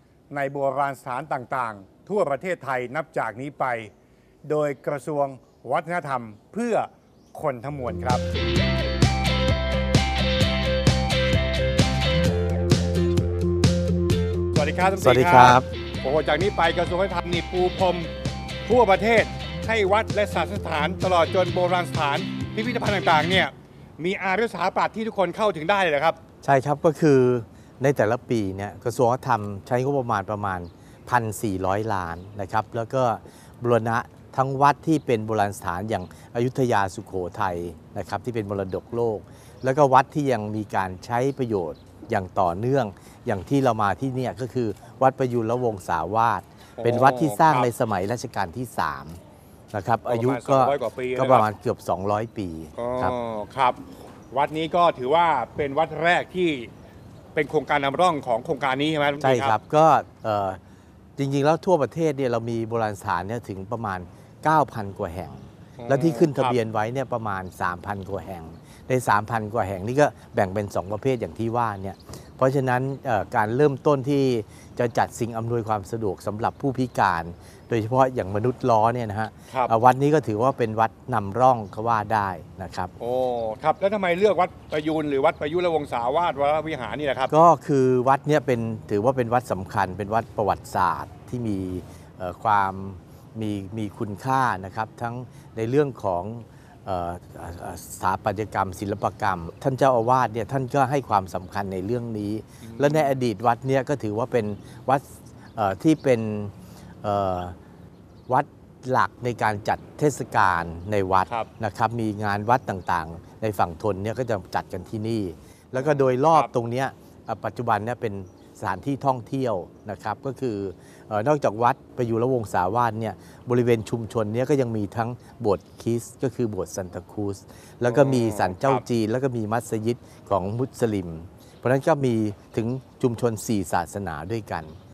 ในโบราณสถานต่างๆ ทั่วประเทศไทยนับจากนี้ไป โดยกระทรวงวัฒนธรรมเพื่อคนทั้งมวลครับ สวัสดีครับท่านสวัสดีครับ โอ้โหจากนี้ไปกระทรวงวัฒนธรรมนี่ปูพรมทั่วประเทศ ให้วัดและศาสนสถาน ตลอดจนโบราณสถาน พิพิธภัณฑ์ต่างๆเนี่ยมีอารยสถาปัตย์ที่ทุกคนเข้าถึงได้เลยเหรอครับ ใช่ครับก็คือในแต่ละปีเนี่ยกระทรวงวัฒนธรรมใช้งบประมาณประมาณ 1,400 ล้านนะครับ แล้วก็บรณะทั้งวัดที่เป็นโบราณสถานอย่างอยุธยาสุโขทัยนะครับที่เป็นมรดกโลก แล้วก็วัดที่ยังมีการใช้ประโยชน์อย่างต่อเนื่อง อย่างที่เรามาที่เนี่ยก็คือวัดประยุรวงศาวาสเป็นวัดที่สร้างในสมัยรัชกาลที่ 3 นะครับอายุก็ประมาณ200กว่าปีก็นะครับประมาณเกือบ 200 ปีอ๋อครับ ครับ วัดนี้ก็ถือว่าเป็นวัดแรกที่เป็นโครงการนำร่องของโครงการนี้ใช่ไหมท่าน ใช่ตีครับก็เอ่อจริงๆ แล้วทั่วประเทศเนี่ยเรามีโบราณสถานเนี่ยถึงประมาณ 9,000 กว่าแห่ง และที่ขึ้นทะเบียนไว้เนี่ยประมาณ 3,000 กว่าแห่ง ใน 3,000 กว่าแห่งนี่ก็แบ่งเป็น 2 ประเภทอย่างที่ว่าเนี่ยเพราะฉะนั้นเอ่อการเริ่มต้นที่จะจัดสิ่งอำนวยความสะดวกสำหรับผู้พิการ โดยเฉพาะอย่างมนุษย์ล้อเนี่ยนะฮะครับเอ่อวัดนี้ก็ถือว่าเป็นวัดนำร่องก็ว่าได้นะครับโอ้ครับแล้วทำไมเลือกวัดประยูนหรือวัดประยุรวงศาวาสวรวิหารนี่แหละครับก็คือวัดเนี่ยเป็นถือว่าเป็นวัดสำคัญ เป็นวัดประวัติศาสตร์ที่มีเอ่อความมีมีคุณค่านะครับทั้งในเรื่องของ เอ่อเอ่อเอ่อสถาปัตยกรรม ศิลปกรรม ท่านเจ้าอาวาสเนี่ยท่านก็ให้ความสำคัญในเรื่องนี้ และในอดีตวัดเนี่ยก็ถือว่าเป็นวัดเอ่อที่เป็นเอ่อวัดหลักในการจัดเทศกาลในวัดครับนะครับมีงานวัดต่างๆ ในฝั่งทนเนี่ยก็จะจัดกันที่นี่ แล้วก็โดยรอบครับตรงเนี้ยเอ่อปัจจุบันเนี่ยเป็น สถานที่ท่องเที่ยวนะครับก็คือเออนอกจากวัดประยุรวงศาวาสเนี่ยบริเวณชุมชนเนี่ยก็ยังมีทั้งโบสถ์คริสต์ก็คือโบสถ์ซันตาครูสแล้วก็มีศาลเจ้าครับจีน แล้วก็มีมัสยิดของมุสลิม เพราะฉะนั้นก็มีถึงชุมชน 4 ศาสนาด้วยกัน